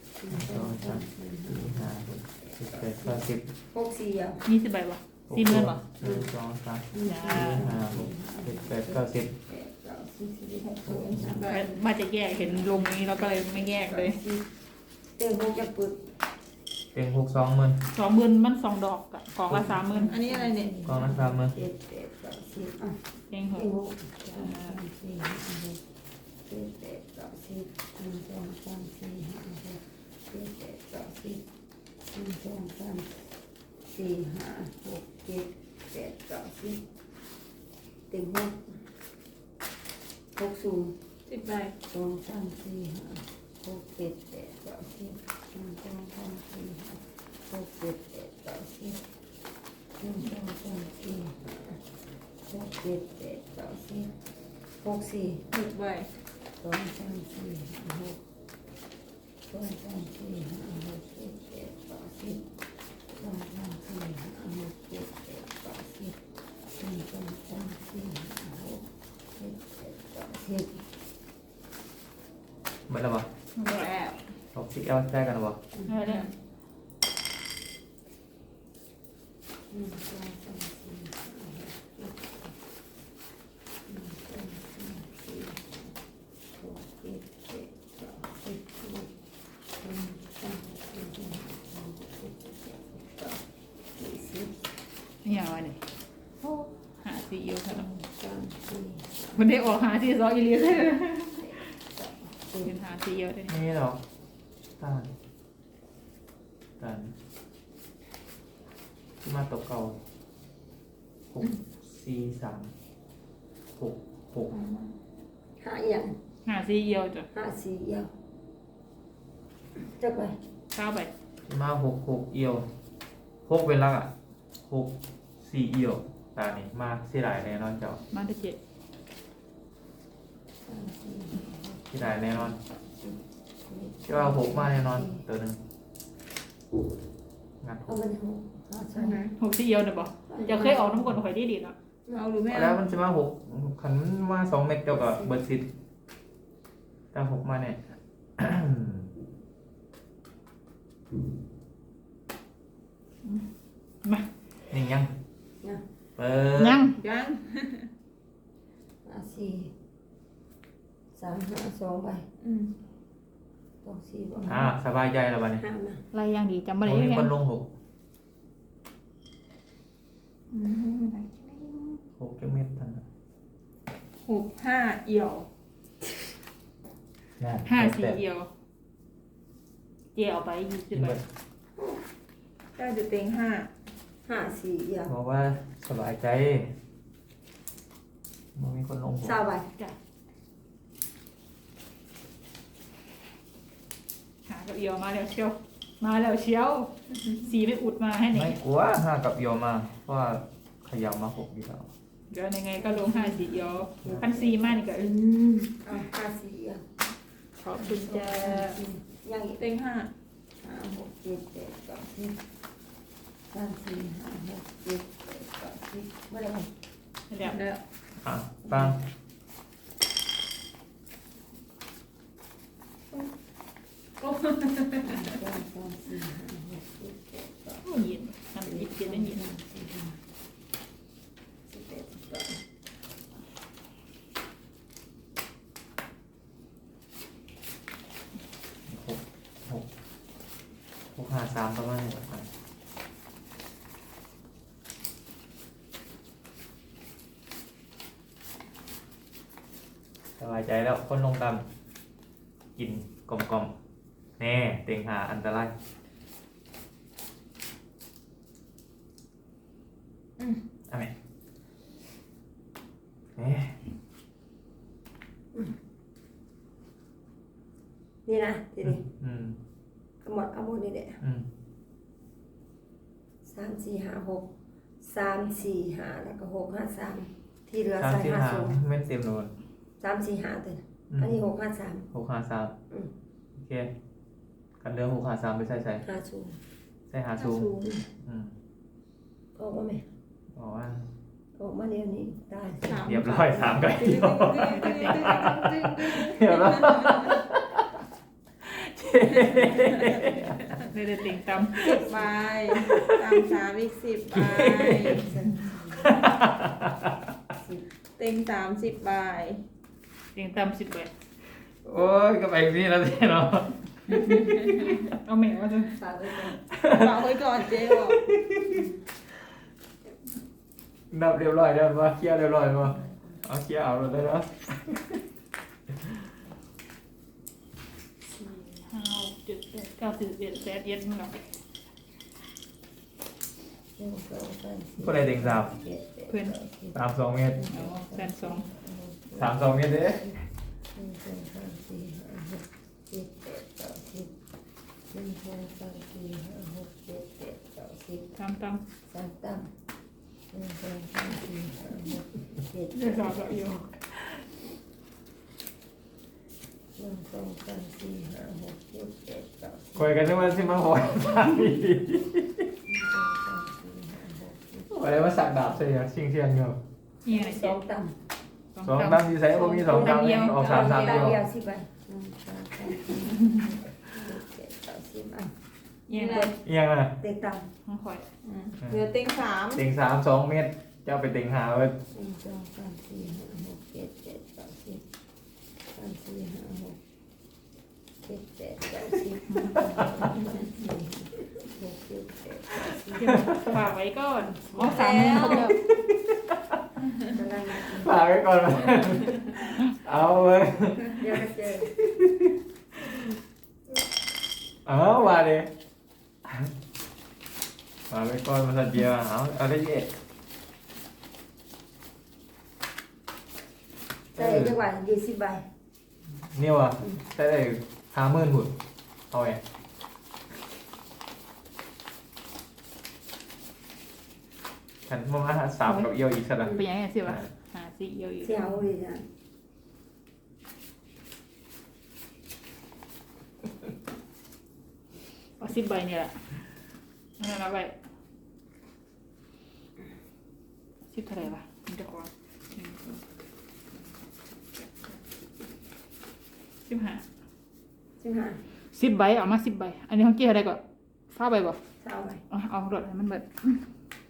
งสองสามสี่ห้าหกเจ็ดแปดเก้าสิบหกสี่อะยี่สิบใบวะ สี่หมื่นวะหนึ่งสองสามจ้าสี่ห้าหกเจ็ดแปดเก้าสิบแปดเก้าสิบสิบเอ็ดสิบสองสิบสามมาจะแยกเห็นลงนี้เราก็เลยไม่แยกเลยเต็มหกจะปึกเต็งหกสองหมื่นสองหมื่นมันสองดอกอะกล่องละสามหมื่นอันนี้อะไรเนี่ย กองละสามหมื่นเจ็ดแปดเก้าสิบอะเองหเต็กมหกสองสามสี่ห้าหกเจ็ดแปดเก้าสิบหนึ่งสองสามสี่ห้าหกเจ็ดแปดเก้าสิบหนึ่งสองสามสี่ี่ห้าหกเจ็ดแปดเก้าสิบเต็มหกหกสูงสิบใบสองสามสี่ห้าหกเจ็ดแปดเก้าสิบหนึ่งสองสามสี่ห้าหกเจ็ดแปดเก้าสิบหนึ่งสองสามสี่ห้าหกเจ็ดแปดเก้าสิบหกสี่หกใบสองสามสี่ห้าหกสองสามสี่ห้าหกเจ็ดแปดเก้าสิบ สองสามสี่ห้าหกเจ็ดแปดเก้าสิบหนึ่งสองสามสี่ห้าหกเจ็ดแปดเก้าสิบหมดแล้วบ่แล้วหกสิบเอาได้กันบ่ได้เลยหนึ่งสองสามสี่ห้าหกเจ็ดหนึ่งสองสามสี่หกเจ็ดแปดเก้าสิบสิบเอ็ดหนึ่งสองสามสี่ห้าหกเจ็ดแปดเก้ายี่สิบ นี่อย่างไรเนี่ยโอ้หาซีอิ๊วค่ะ สองสามสี่ มันได้ออกหาซีซอสอีเลียเลยสิบเป็นหาซีอิ๊วได้นี่หรอตานตานที่มาตกเก่าหกสี่สามหกหกห้าอย่างหาซีอิ๊วจ้ะห้าสี่อย่างจะไปเก้าใบที่มาหกหกเอียวหกเป็นลักอะหกสี่เอียวตานี่มาเสียดายแน่นอนเจ้ามาที่เจ็ด สามสี่เสียดายแน่นอนสิบเชื่อว่าหกมาแน่นอนตัวหนึ่งงัดหเอากมันหกห้าสอง หกสี่เอียวเนี่ยบอกจะเคยออกน้ำกลข่อยดีดีเนาะเอาหรือไม่แล้วเอามันจะมาหกขันมาสองเม็ดเจ้าก็เบิร์ดสิทธิ์ถ้าหกมาเนี่ย มา นี่ยังนะเปิดยัง ยังห้าสี่ สามห้าสองไปอืมสองสี่บ่อ่าสบายใจแล้ววันนี้ห้ามาอะไรยังดีจำไม่โอ้ได้ยยังคนลงหกอืมหกจะเม็ดทันหกห้าเอี่ยวนั่นห้าสี่แต่เอียวเจียเอาไปยี่สิบเบิใบดได้จะเต็งห้าห้าสี่เอียวบอกว่าสบายใจมันมีคนลงหกเศร้าไปห กับเอียวมาแล้วเชียว มาแล้วเชียว สีไปอุดมาให้หนึ่ไม่กลัวห้ากับโยมาเพราะว่าขยับมาหกอยู่แล้วเดี๋ยวยังไงก็ลงห้าสีเอียวพันสีมากนี่ก็อืมเอาห้าสีอียวขอบคุณจ้ายังอีกเต็งห้าห้าหกเจ็ดแปดเก้าสิบสามสี่ห้าหกเจ็ดแปดเก้าสิบเมื่อไหร่เดี๋ยวแล้ว อะฟัง โอ้ สองสามสี่ห้าหก เย็นน้ำเย็นเย็นสี่ห้าสิบเอ็ดสิบสองหกหกหกห้าสามประมาณนี้ครับสบายใจแล้วคนลงตำกินกลมๆ แน่เต็งหาอันตรายอืมเอะไรเอ๊ะนี่นะทีนี้อืมเอาหมดเอาหมดนี่แหละอืมสามสี่ห้าหกสามสี่ห้าแล้วก็หกห้าสามที่เหลือสามใส่สี่ห้าห้าศูนย์เม็ดเต็มโดนสามสี่ห้าตัวอืมอันนี้หกห้าสาม หกห้าสามอืม โอเค กันเรือหกห้าสามไปใส่ใส่ห้าศูนย์ใส่หาสูงอืมออกมาไหมบอกว่าออกมาเดี๋ยวนี้ได้สามเรียบร้อยสามไก่ตึ้งเดียวตึ้งตึ้งตึ้งตึ้งตึ้งตึ้งเรียบร้อยเลยเด็ดติ่งตสิบใบตามสามอีกสิบใบสิบเต็งสามสิบใบำติ่งตำสิบใบโอ้ยก็ไปนี่แล้วสิเนาะ เอาแมวจะฝากไว้ก่อนฝากไว้ก่อนเจ๊บอกนับเรียบร้อยแล้วว่าเคลียร์เรียบร้อยมั้เอาเคลียร์เอาเลยได้แล้วสี่ห้าหกเจ็ดแปดเก้าสิบเอ็ดแปดเย็นมึงหรอหนึ่งสองสามสี่ก็ได้เต็งสามเจ็ดแปดเพื่อนก้าสิบสามสองเมตรเอาแฟนสองสามสองเมตรเด้หนึ่งสองสามสี่ห้าหก เจ็ดแปดเก้าสิบหนึ่งสองสามสี่ห้าหกเจ็ดแปดเก้าสิบตำตสามตั้มหนึ่งสองสามสี่ห้าหกเจ็ดำแปเรียดบร้อยแล้วอยู่หนึ่งสองสามสี่ห้าหกเจ็ดแปดเก้าสิบคุยกันนึกว่าสิมาหอยสามอีกหนึ่งสองสามสี่ห้าหกเจ็ดอะไรมาสักดาบใส่ยังชิงเชียงอยู่นี่ไงสเจ็อดงตั้มสองดำอยู่ใส่บ่มีสองดำออกสามสามเดีเดียวยวสิไปหนึ่งสองสามสี่ห้าหก เจ็ดแปดเก้าสิบอะนี่ไงเอียงอะเต็งตั้มของข่อยอืมเหลือเต็งสามเต็งสามสองเมตรจะเอาไปเต็งหาไว้หนึ่งสองสามสี่ห้าหกเจ็ดแปดเก้าสิบสามสี่ห้าหกเจ็ดแปดเก้าสิบหนึ่งสองสามสี่หกเจ็ดแปดเก้าสิบเดี๋ยวฝากไว้ก่อนเอาสามหมื่นครบแล้วกำลังมาฝากไว้ก่อน เอาเว้ย เดี๋ยวมาเจอ เอาว่าดิฝาไว้ก่อนมาสัตว์เดียวเอาเอาได้เยอะใส่จังหวะยี่สิบใบเนี่ยวะได้ได้ห้าหมื่นหุ่นเอาไงขันมองหาสามกับเอียวอีกขนาดเป็นยังไงสิวะหาสิเอียอะอยู่เสียวเลยจ้ะ เอาสิบใบเนี่ยแหละนั่นละใบสิบเท่าไหร่วะมันจะขอหนึ่งสองสิบห้าใช่ไหมสิบใบเอามาสิบใบ อันนี้เขาเกี่ยวอะไรก่อนฟ้าใบบ่เศร้าไปเอาเอารถให้มันเบิด